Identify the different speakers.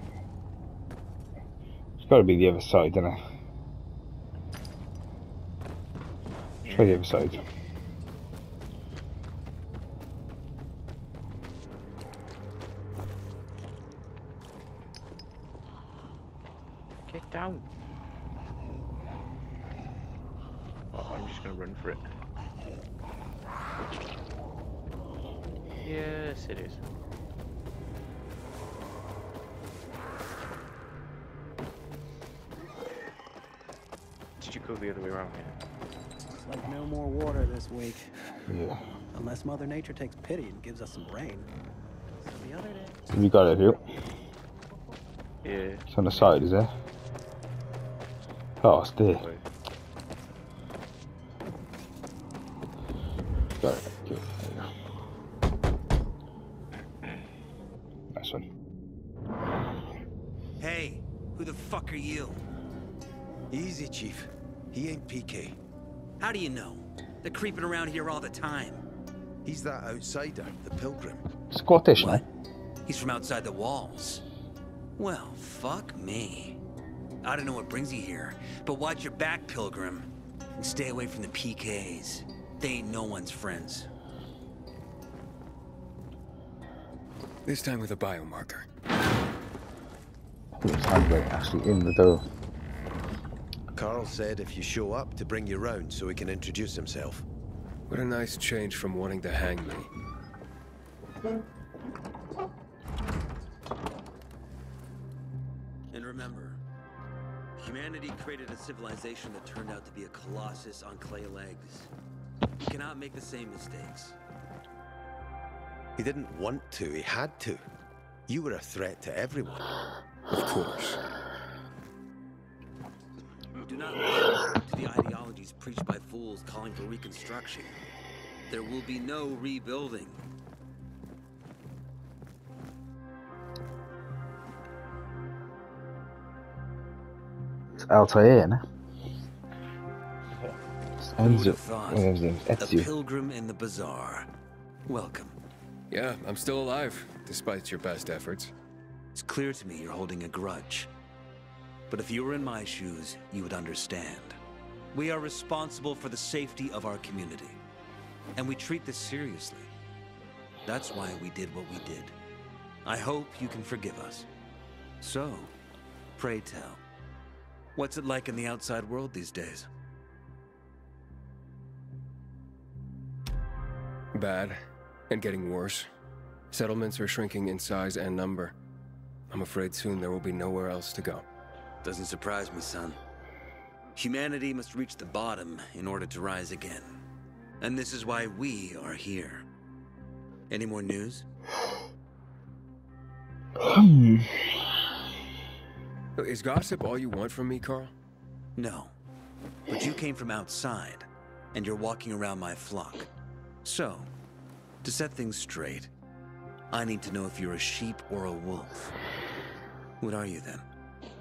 Speaker 1: It's got to be the other side, doesn't it? Try the other side.
Speaker 2: Go the other way around here?
Speaker 3: Looks like no more water this week.
Speaker 1: Yeah.
Speaker 3: Unless Mother Nature takes pity and gives us some rain. So the other day.
Speaker 1: You got it here?
Speaker 2: Yeah.
Speaker 1: It's on the side, is it? Oh, it's there.
Speaker 4: Do you know? They're creeping around here all the time.
Speaker 5: He's that outsider, the pilgrim.
Speaker 1: Scottish, eh? no?
Speaker 4: He's from outside the walls. Well, fuck me. I don't know what brings you here, but watch your back, Pilgrim. And stay away from the PKs. They ain't no one's friends.
Speaker 6: This time with a biomarker.
Speaker 1: I think it's handbrake actually in the door.
Speaker 5: Carl said if you show up to bring you round so he can introduce himself.
Speaker 6: What a nice change from wanting to hang me.
Speaker 4: And remember, humanity created a civilization that turned out to be a colossus on clay legs. You cannot make the same mistakes.
Speaker 5: He didn't want to, he had to. You were a threat to everyone.
Speaker 6: Of course.
Speaker 4: Do not listen to the ideologies preached by fools calling for reconstruction. There will be no rebuilding.
Speaker 1: It's Altair, no?
Speaker 4: Who
Speaker 1: Enzo.
Speaker 4: would've thought?
Speaker 1: What was his name?
Speaker 4: A
Speaker 1: Ezio.
Speaker 4: pilgrim in the bazaar. Welcome.
Speaker 6: Yeah, I'm still alive, despite your best efforts.
Speaker 4: It's clear to me you're holding a grudge. But if you were in my shoes, you would understand. We are responsible for the safety of our community. And we treat this seriously. That's why we did what we did. I hope you can forgive us. So, pray tell. What's it like in the outside world these days?
Speaker 6: Bad, and getting worse. Settlements are shrinking in size and number. I'm afraid soon there will be nowhere else to go.
Speaker 4: Doesn't surprise me, son. Humanity must reach the bottom in order to rise again. And this is why we are here. Any more news? Hmm.
Speaker 6: Is gossip all you want from me, Carl?
Speaker 4: No. But you came from outside, and you're walking around my flock. So, to set things straight, I need to know if you're a sheep or a wolf. What are you then?